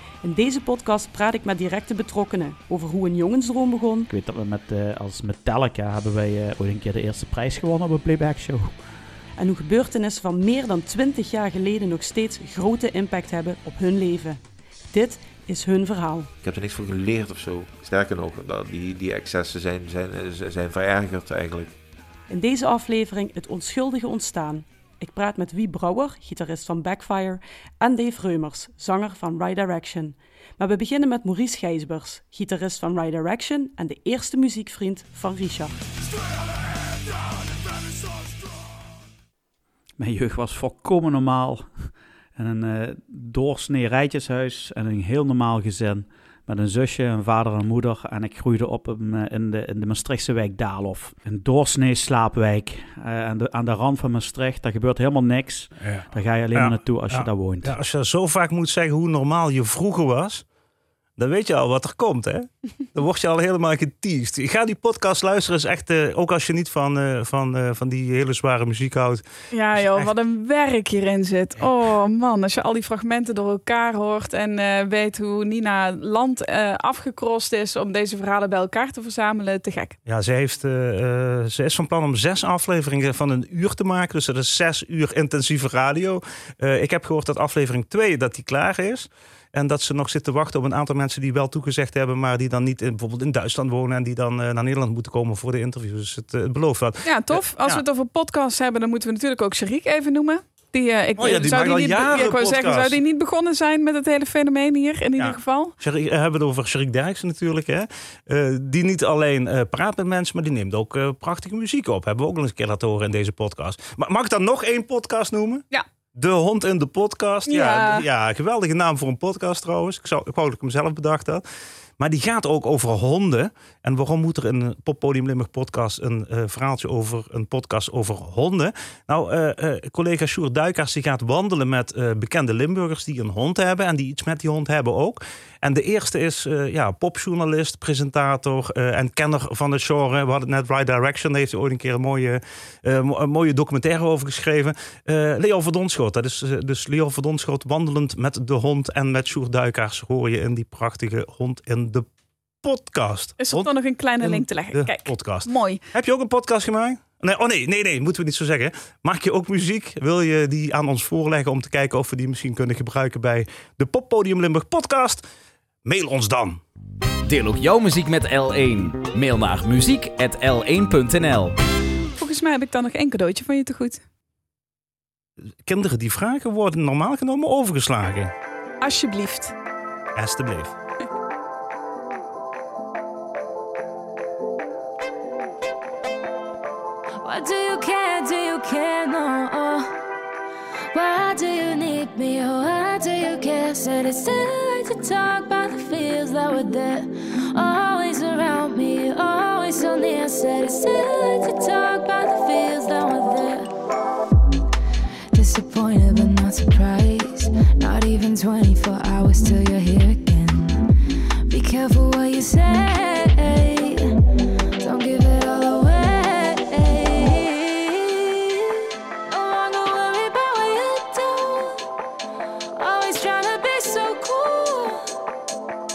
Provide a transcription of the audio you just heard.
In deze podcast praat ik met directe betrokkenen over hoe een jongensdroom begon, Ik weet dat we met, eh, als Metallica hebben wij eh, ooit een keer de eerste prijs gewonnen op een playback show. En hoe gebeurtenissen van meer dan 20 jaar geleden nog steeds grote impact hebben op hun leven. Dit is hun verhaal. Ik heb er niks van geleerd of zo. Sterker nog, dat die, die excessen zijn, zijn, zijn verergerd eigenlijk. In deze aflevering het onschuldige ontstaan. Ik praat met Wie Brouwer, gitarist van Backfire, en Dave Reumers, zanger van Right Direction. Maar we beginnen met Maurice Gijsbers, gitarist van Right Direction en de eerste muziekvriend van Richard. Mijn jeugd was volkomen normaal. En een eh doorsnee rijtjeshuis en een heel normaal gezin. met een zusje, een vader en een moeder. En ik groeide op in, eh, in de, in de Maastrichtse wijk Daalhof. Een doorsnee slaapwijk. Eh, aan, de, aan de rand van Maastricht. Daar gebeurt helemaal niks. Ja. Daar ga je alleen Ja, maar naartoe als ja. je daar woont. Ja, als je zo vaak moet zeggen hoe normaal je vroeger was, dan weet je al wat er komt, hè? Dan word je al helemaal geteased. Ik ga die podcast luisteren, is echt, eh, ook als je niet van, eh, van, eh, van die hele zware muziek houdt. Ja joh, wat een werk hierin zit. Oh man, als je al die fragmenten door elkaar hoort en weet hoe Nina Land afgekrost is om deze verhalen bij elkaar te verzamelen, te gek. Ja, ze, heeft, ze is van plan om zes afleveringen van een uur te maken. Dus dat is zes uur intensieve radio. Ik heb gehoord dat aflevering 2 dat die klaar is. En dat ze nog zitten wachten op een aantal mensen die wel toegezegd hebben, maar die dan niet in, bijvoorbeeld in Duitsland wonen en die dan eh, naar Nederland moeten komen voor de interviews. Dus het, eh, het belooft wat. Ja, tof. Als ja. we het over podcasts hebben, dan moeten we natuurlijk ook Sharik even noemen. Die, eh, ik, Oh ja, die zou al niet, jaren ik wou zeggen, zou die niet begonnen zijn met het hele fenomeen hier in ieder geval? Sharik- we hebben het over Sharik Derksen natuurlijk. Hè? Eh, die niet alleen eh, praat met mensen, maar die neemt ook eh, prachtige muziek op. Hebben we ook nog eens een keer laten horen in deze podcast. Ma- mag ik dan nog één podcast noemen? Ja. De Hond in de Podcast. Ja, Ja. ja. geweldige naam voor een podcast trouwens. Ik, zou, ik wou dat ik hem zelf bedacht had. Maar die gaat ook over honden. En waarom moet er een Poppodium Limburg podcast een eh, verhaaltje over een podcast over honden? Nou, eh, eh, collega Sjoerd Duikers die gaat wandelen met bekende Limburgers die een hond hebben en die iets met die hond hebben ook. En de eerste is ja, popjournalist, presentator en kenner van het genre. We hadden net Right Direction, daar heeft hij ooit een keer een mooie, mo- een mooie documentaire over geschreven. Leo Verdonschot, dat is dus Leo Verdonschot wandelend met de hond en met Sjoerd Duikers hoor je in die prachtige hond in de podcast. Is er dan nog een kleine in link te leggen? de Kijk, podcast. mooi. Heb je ook een podcast gemaakt? Nee, oh nee, nee, nee, moeten we niet zo zeggen. Maak je ook muziek? Wil je die aan ons voorleggen om te kijken of we die misschien kunnen gebruiken bij de Poppodium Limburg podcast? Mail ons dan. Deel ook jouw muziek met L1. Mail naar muziek.l1.nl Volgens mij heb ik dan nog één cadeautje van je te goed. Kinderen die vragen worden normaal genomen overgeslagen. Alsjeblieft. Alsjeblieft. Why do you need me? Oh, why do you care? Said it's too late to talk about the feels that were there. Always around me, always so near. Said it's too late to talk about the feels that were there. Disappointed but not surprised. Not even 24 hours till you're here again. Be careful what you say.